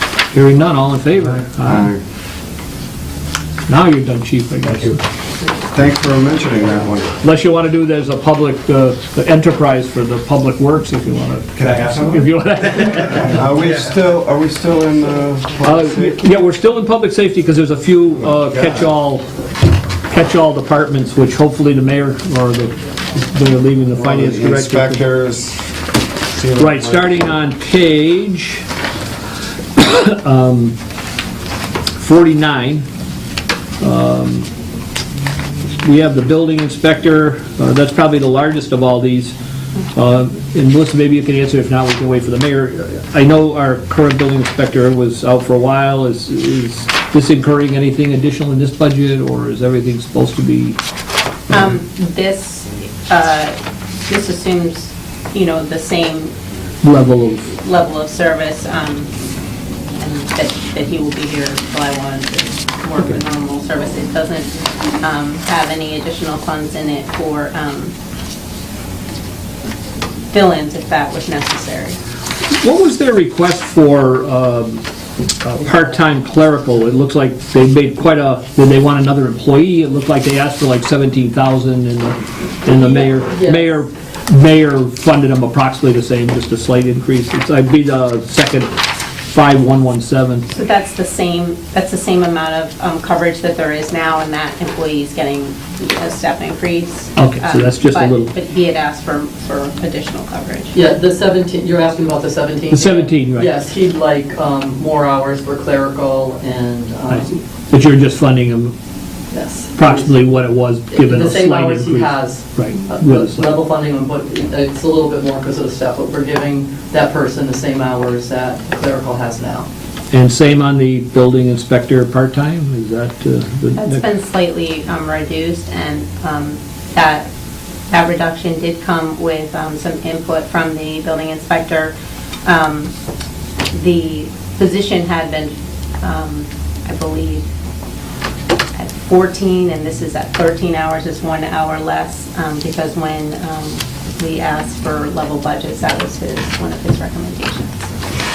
Hearing none, all in favor? Uh, Aye. Now you're done, chief, I guess. Thanks for mentioning that one. Unless you want to do it as a public, uh, enterprise for the public works, if you want to. Can I have some? If you want to. Are we still, are we still in the public Uh, safety? Yeah, we're still in public safety because there's a few uh, catch-all, catch-all departments, which hopefully the mayor or the, they're leaving the finance The director. to- Inspectors. ceiling Right, starting on page um, 49, um, we have the building inspector, uh, that's probably the largest of all these. Uh, And Melissa, maybe you can answer, if not, we can wait for the mayor. I know our current building inspector was out for a while, is is this incurring anything additional in this budget, or is everything supposed to be? Um, This, uh, this assumes, you know, the same Level of, level of service, um, and that that he will be here July 1 to work with normal service. It doesn't um, have any additional funds in it for um, fill-ins if that was necessary. What was their request for um, uh, part-time clerical? It looks like they made quite a, did they want another employee? It looked like they asked for like 17,000 and the, and the mayor, Yeah. mayor, mayor funded them approximately the same, just a slight increase. It's, I'd be the second 5117. So that's the same, that's the same amount of um, coverage that there is now, and that employee's getting a step increase. Okay, so Um, that's just a but- little- But he had asked for, for additional coverage. Yeah, the 17, you're asking about the 17? The 17, right. Yes, he'd like um, more hours for clerical and, I um, see. But you're just funding them yes. approximately what it was, given a The same slight hours increase. he has. Right. Uh, with a slight- Level funding, but it's a little bit more because of the step, but we're giving that person the same hours that clerical has now. And same on the building inspector part-time? Is that uh, the That's next- been slightly um, reduced, and um, that, that reduction did come with um, some input from the building inspector. Um, The position had been, um, I believe, at 14, and this is at 13 hours, is one hour less, um, because when um, we asked for level budgets, that was his, one of his recommendations.